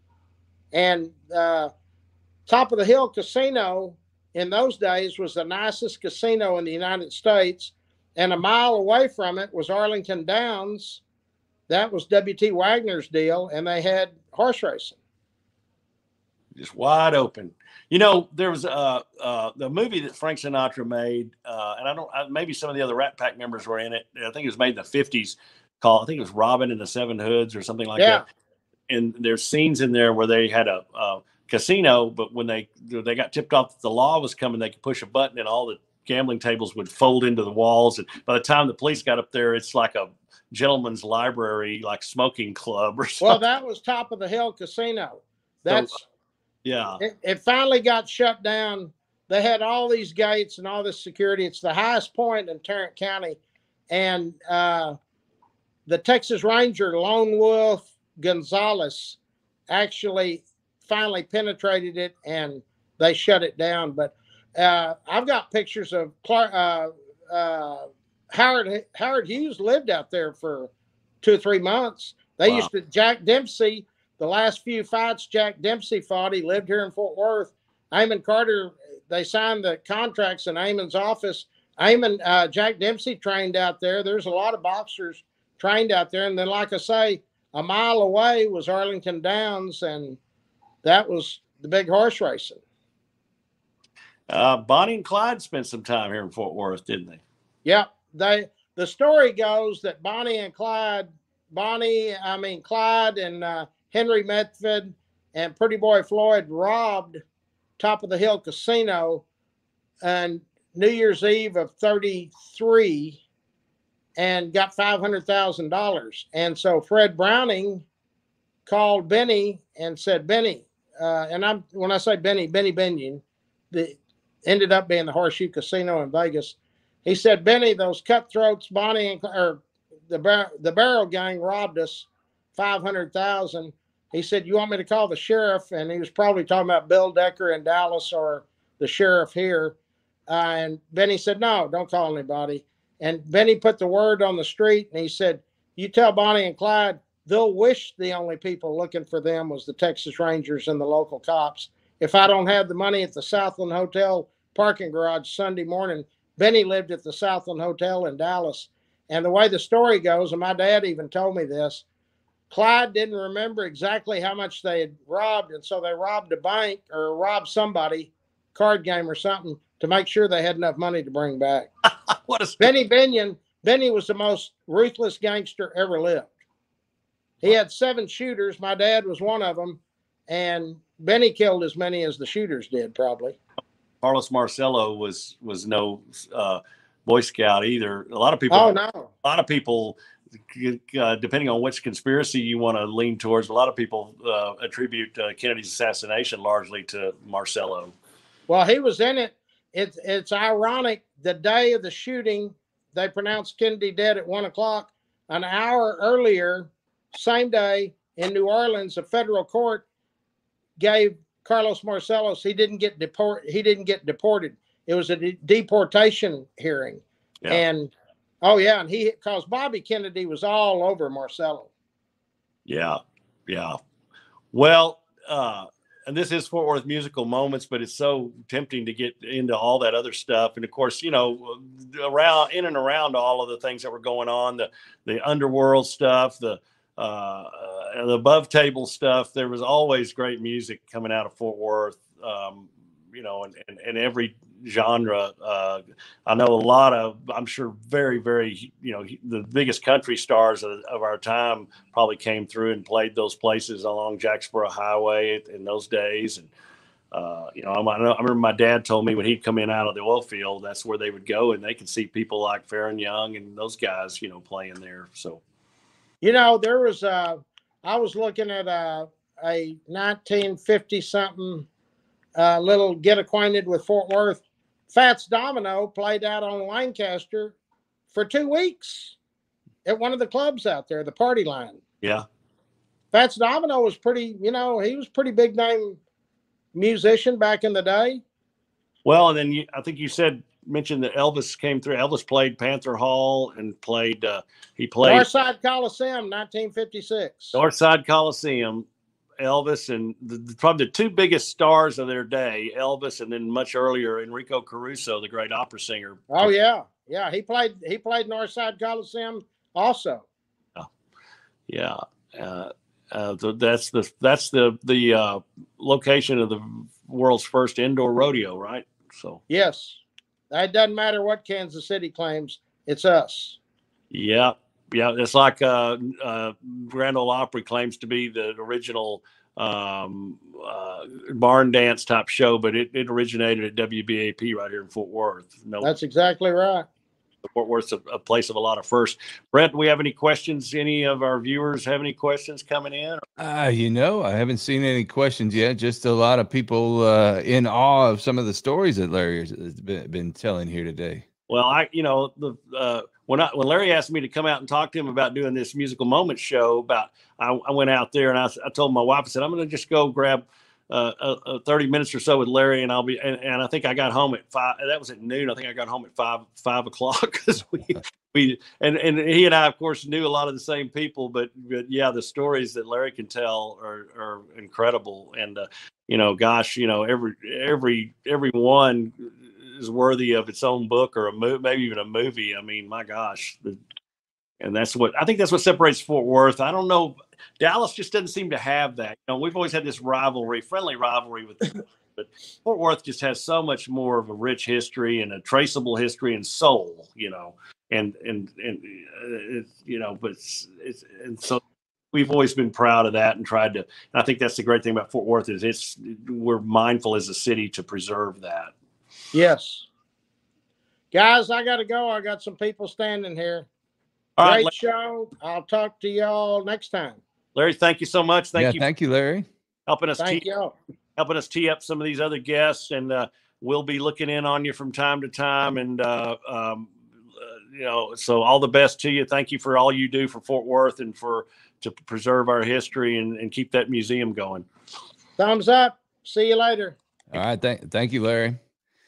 And uh, Top of the Hill Casino in those days was the nicest casino in the United States. And a mile away from it was Arlington Downs. That was W.T. Wagner's deal, and they had horse racing just wide open. You know, there was uh, uh, the movie that Frank Sinatra made, uh, and I don't, I, maybe some of the other Rat Pack members were in it. I think it was made in the '50s. Called, I think it was Robin and the Seven Hoods or something like yeah. that. And there's scenes in there where they had a, a casino, but when they they got tipped off that the law was coming, they could push a button and all the gambling tables would fold into the walls. And by the time the police got up there, it's like a gentleman's library, like smoking club or something. Well, that was top of the hill casino. That's so, yeah. It, it, finally got shut down. They had all these gates and all this security. It's the highest point in Tarrant County. And uh, the Texas Ranger, Lone Wolf Gonzaullas, actually finally penetrated it and they shut it down. But uh, I've got pictures of Clark, uh, uh, Howard Howard Hughes lived out there for two or three months. They wow. used to Jack Dempsey the last few fights Jack Dempsey fought, he lived here in Fort Worth. Amon Carter, they signed the contracts in Amon's office. Amon, uh, Jack Dempsey trained out there. There's a lot of boxers trained out there. And then, like I say, a mile away was Arlington Downs, and that was the big horse racing. Uh, Bonnie and Clyde spent some time here in Fort Worth, didn't they? Yep. They the story goes that Bonnie and Clyde Bonnie, I mean Clyde, and uh, Henry Methvin and Pretty Boy Floyd robbed Top of the Hill Casino on New Year's Eve of 33 and got $500,000. And so Fred Browning called Benny and said, Benny, uh, and I'm when I say Benny, Benny Binion, the ended up being the Horseshoe Casino in Vegas. He said, Benny, those cutthroats, Bonnie and or the bar- the Barrow Gang robbed us five hundred thousand. He said, "You want me to call the sheriff?" And he was probably talking about Bill Decker in Dallas or the sheriff here. Uh, and Benny said, "No, don't call anybody." And Benny put the word on the street, and he said, "You tell Bonnie and Clyde they'll wish the only people looking for them was the Texas Rangers and the local cops. If I don't have the money at the Southland Hotel parking garage Sunday morning, Benny lived at the Southland Hotel in Dallas." And the way the story goes, and my dad even told me this, Clyde didn't remember exactly how much they had robbed, and so they robbed a bank or robbed somebody, card game or something, to make sure they had enough money to bring back. what a Benny Binion, Benny was the most ruthless gangster ever lived. He had seven shooters. My dad was one of them, and Benny killed as many as the shooters did, probably. Carlos Marcello was was no uh, Boy Scout either. A lot of people. Oh no. A lot of people, uh, depending on which conspiracy you want to lean towards, a lot of people uh, attribute uh, Kennedy's assassination largely to Marcello. Well, he was in it. It's it's ironic. The day of the shooting, they pronounced Kennedy dead at one o'clock. An hour earlier, same day in New Orleans, a federal court gave Carlos Marcellos. He didn't get deport. He didn't get deported. It was a de- deportation hearing, Yeah. and oh yeah, and he because Bobby Kennedy was all over Marcello. Yeah, yeah. Well, uh, and this is Fort Worth musical moments, but it's so tempting to get into all that other stuff. And of course, you know, around in and around all of the things that were going on, the the underworld stuff, the uh, uh, the above table stuff. There was always great music coming out of Fort Worth. Um, you know, and, and, and every genre. Uh, I know a lot of, I'm sure, very, very, you know, the biggest country stars of, of our time probably came through and played those places along Jacksboro Highway in those days. And, uh, you know, I, I remember my dad told me when he'd come in out of the oil field, that's where they would go and they could see people like Faron Young and those guys, you know, playing there. So, You know, there was uh I was looking at a a 1950 something uh, little get acquainted with Fort Worth. Fats Domino played out on Lancaster for two weeks at one of the clubs out there, the Party Line. yeah. Fats Domino was pretty, you know, he was pretty big name musician back in the day. Well, and then you, I think you said mentioned that Elvis came through. Elvis played Panther Hall and played. Uh, he played Northside Coliseum, 1956. Northside Coliseum. Elvis and the, the- probably the two biggest stars of their day, Elvis, and then much earlier Enrico Caruso, the great opera singer. Oh yeah, yeah. He played. He played Northside Coliseum also. Yeah, uh, uh, th- that's the that's the the uh, location of the world's first indoor rodeo, right? So Yes, it doesn't matter what Kansas City claims. It's us. yeah, yeah, it's like uh, uh, Grand Ole Opry claims to be the original um, uh, barn dance type show, but it, it originated at WBAP right here in Fort Worth. No, That's exactly right. Fort Worth's a, a place of a lot of firsts. Brett, do we have any questions? Any of our viewers have any questions coming in? Ah, you know, I haven't seen any questions yet. Just a lot of people uh, in awe of some of the stories that Larry has has been, been telling here today. Well, I, you know, the uh, when I when Larry asked me to come out and talk to him about doing this musical moment show, about I, I went out there and I, I told my wife, I said, I'm going to just go grab uh, uh, uh, 30 minutes or so with Larry, and I'll be. And, and I think I got home at five. That was at noon. I think I got home at five five o'clock because we we and and he and I, of course, knew a lot of the same people. But but yeah, the stories that Larry can tell are are incredible. And uh, you know, gosh, you know, every every every one is worthy of its own book or a movie, maybe even a movie. I mean, my gosh, the, and that's what I think that's what separates Fort Worth. I don't know, Dallas just doesn't seem to have that. You know, we've always had this rivalry, friendly rivalry with, but Fort Worth just has so much more of a rich history and a traceable history and soul. You know, and and and uh, you know, but it's, it's and so we've always been proud of that and tried to. And I think that's the great thing about Fort Worth is it's we're mindful as a city to preserve that. Yes. Guys, I got to go. I got some people standing here. All Great right, show. I'll talk to y'all next time. Larry, thank you so much. Thank yeah, you thank you, Larry. helping us Thank tee, y'all. helping us tee up some of these other guests, and uh, we'll be looking in on you from time to time. And uh, um, uh, you know, so all the best to you. Thank you for all you do for Fort Worth and for to preserve our history and, and keep that museum going. Thumbs up. See you later. All right, thank thank you, Larry.